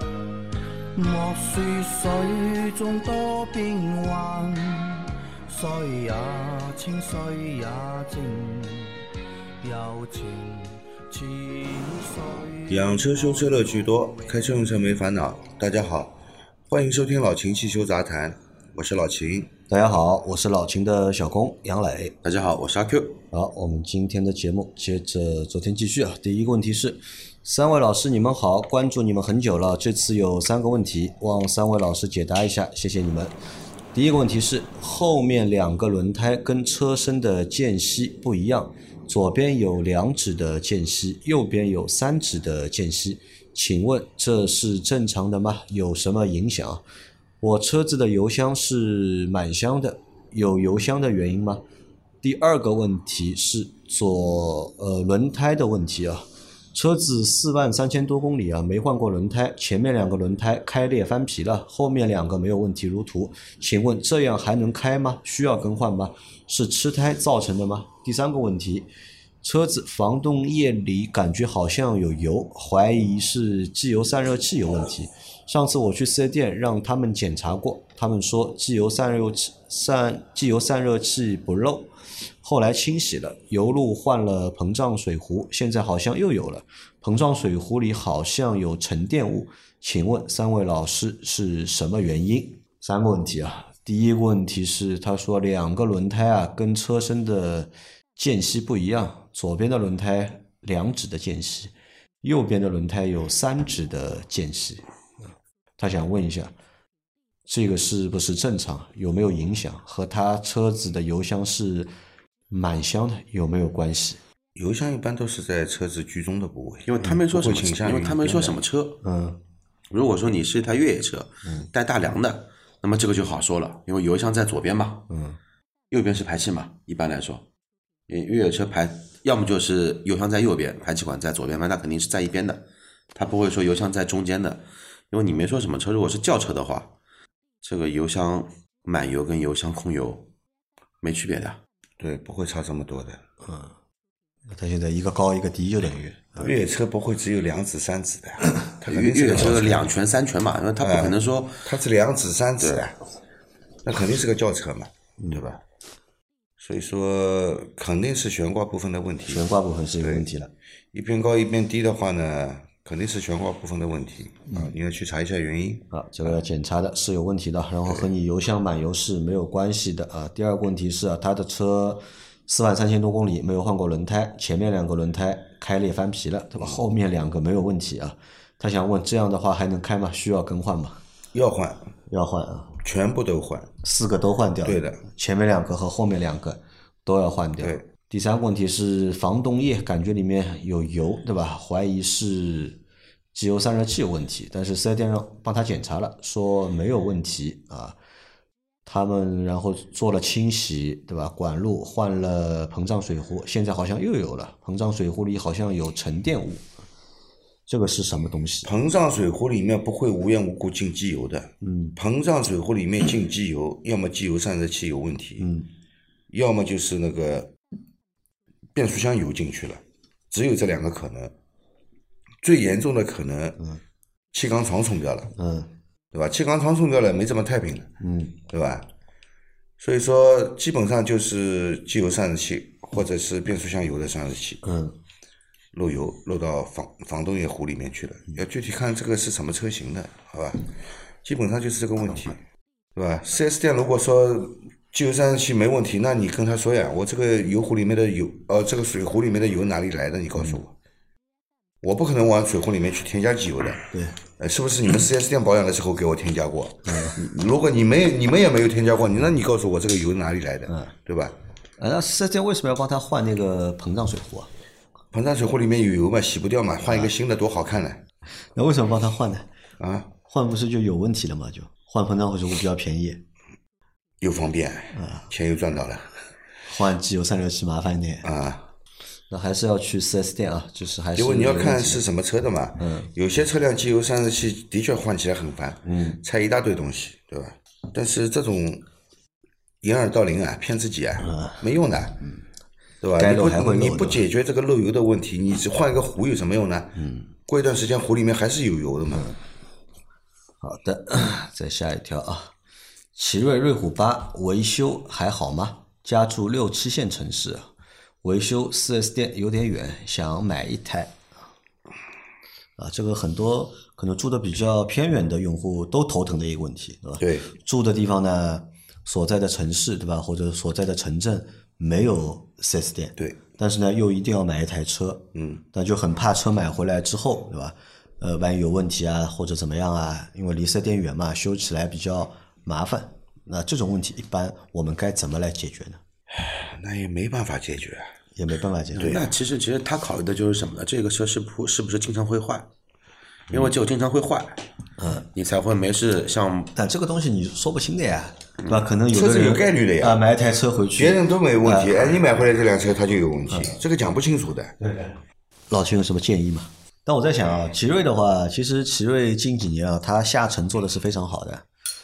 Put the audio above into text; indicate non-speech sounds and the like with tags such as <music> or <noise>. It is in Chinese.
莫说水中多變幻，水也清，水也靜，柔情似水。养车修车乐趣多，开车用车没烦恼。大家好，欢迎收听老秦汽修杂谈，我是老秦。大家好，我是老秦的小工杨磊。大家好，我是阿 Q。好，我们今天的节目接着昨天继续啊。第一个问题是，三位老师你们好，关注你们很久了，这次有三个问题，望三位老师解答一下，谢谢你们。第一个问题是，后面两个轮胎跟车身的间隙不一样，左边有两指的间隙，右边有三指的间隙，请问这是正常的吗？有什么影响啊？我车子的油箱是满箱的，有油箱的原因吗？第二个问题是左呃轮胎的问题啊，车子四万三千多公里啊，没换过轮胎，前面两个轮胎开裂翻皮了，后面两个没有问题如图，请问这样还能开吗？需要更换吗？是吃胎造成的吗？第三个问题，车子防冻液里感觉好像有油，怀疑是机油散热器有问题。上次我去四 S 店让他们检查过，他们说机油散热器散机油散热器不漏，后来清洗了，油路换了膨胀水壶，现在好像又有了，膨胀水壶里好像有沉淀物，请问三位老师是什么原因？三个问题啊，第一个问题是他说两个轮胎啊跟车身的间隙不一样，左边的轮胎两指的间隙，右边的轮胎有三指的间隙。他想问一下，这个是不是正常？有没有影响？和他车子的油箱是满箱的有没有关系？油箱一般都是在车子居中的部位，因为他们说什么不会倾车，向于因为他们说什么车，嗯，如果说你是一台越野车，带大梁的，那么这个就好说了，因为油箱在左边嘛，嗯，右边是排气嘛，一般来说，因为越野车排要么就是油箱在右边，排气管在左边嘛，那肯定是在一边的，它不会说油箱在中间的，因为你没说什么车，如果是轿车的话，这个油箱满油跟油箱空油没区别的，对，不会差这么多的。他现在一个高一个低，就等于越野车不会只有两指三指的， <coughs> 它肯越定是越野车轿的两拳三拳嘛，因为它不哎可能说。它是两指三指的，那肯定是个轿车嘛，对吧？所以说肯定是悬挂部分的问题，悬挂部分是有问题了。一边高一边低的话呢，肯定是悬挂部分的问题嗯啊，你要去查一下原因。啊，这个检查的是有问题的，然后和你油箱满油是没有关系的啊。第二个问题是啊，他的车四万三千多公里没有换过轮胎，前面两个轮胎开裂翻皮了，对吧？后面两个没有问题啊。他想问，这样的话还能开吗？需要更换吗？要换，要换啊，全部都换。四个都换掉。对的，前面两个和后面两个都要换掉。对，第三个问题是防冻液，感觉里面有油，对吧？怀疑是机油散热器有问题，但是四 S 店让帮他检查了，说没有问题啊。他们然后做了清洗，对吧？管路换了膨胀水壶，现在好像又有了，膨胀水壶里好像有沉淀物，这个是什么东西？膨胀水壶里面不会无缘无故进机油的，嗯膨胀水壶里面进机 <coughs> 油，要么机油散热器有问题，嗯要么就是那个变速箱油进去了，只有这两个可能。最严重的可能，气缸床冲掉了，嗯对吧？气缸床冲掉了，没怎么太平了，嗯对吧？所以说，基本上就是机油散热器或者是变速箱油的散热器嗯漏油漏到防防冻液壶里面去了。要具体看这个是什么车型的，好吧？基本上就是这个问题，对吧？4S 店如果说机油散热器没问题，那你跟他说呀，我这个油壶里面的油，呃，这个水壶里面的油哪里来的？你告诉我，我不可能往水壶里面去添加机油的。对，呃，是不是你们 4S 店保养的时候给我添加过？嗯如果你没有，你们也没有添加过，你那你告诉我这个油哪里来的，对吧？呃，那四 S 店为什么要帮他换那个膨胀水壶啊？膨胀水壶里面有油嘛，洗不掉嘛，换一个新的多好看呢！那为什么帮他换呢？啊，换不是就有问题了吗？就换膨胀水壶比较便宜，嗯又方便，钱又赚到了换机油散热器麻烦一点。啊！那还是要去 4S 店啊，就是还是因为你要有看问题是的什么车的嘛。嗯。有些车辆机油三十七的确换起来很烦，嗯，拆一大堆东西，对吧？但是这种掩耳盗铃啊，骗自己啊，没用的，嗯，对吧？该你漏不还会漏你对不吧解决这个漏油的问题，你只换一个壶有什么用呢？嗯。过一段时间壶里面还是有油的嘛。好的，再下一条啊，奇瑞瑞虎八维修还好吗？家住六七线城市啊，维修 4S 店有点远，想买一台。啊，这个很多可能住的比较偏远的用户都头疼的一个问题，对吧？对，住的地方呢，所在的城市对吧，或者所在的城镇没有 4S 店，对，但是呢，又一定要买一台车，嗯，那就很怕车买回来之后，对吧？呃，万一有问题啊，或者怎么样啊，因为离四 S 店远嘛，修起来比较麻烦。那这种问题，一般我们该怎么来解决呢？那也没办法解决啊。也没办法解决。那其实其实他考虑的就是什么呢？这个车是不是不是经常会坏？因为只有经常会坏，嗯，你才会没事像但这个东西你说不清的呀，对吧？可能有的车人是有概率的呀啊、买一台车回去，别人都没问题，哎，你买回来这辆车它就有问题，这个讲不清楚的。老秦有什么建议吗？但我在想啊，奇瑞的话，其实奇瑞近几年啊，它下沉做的是非常好的。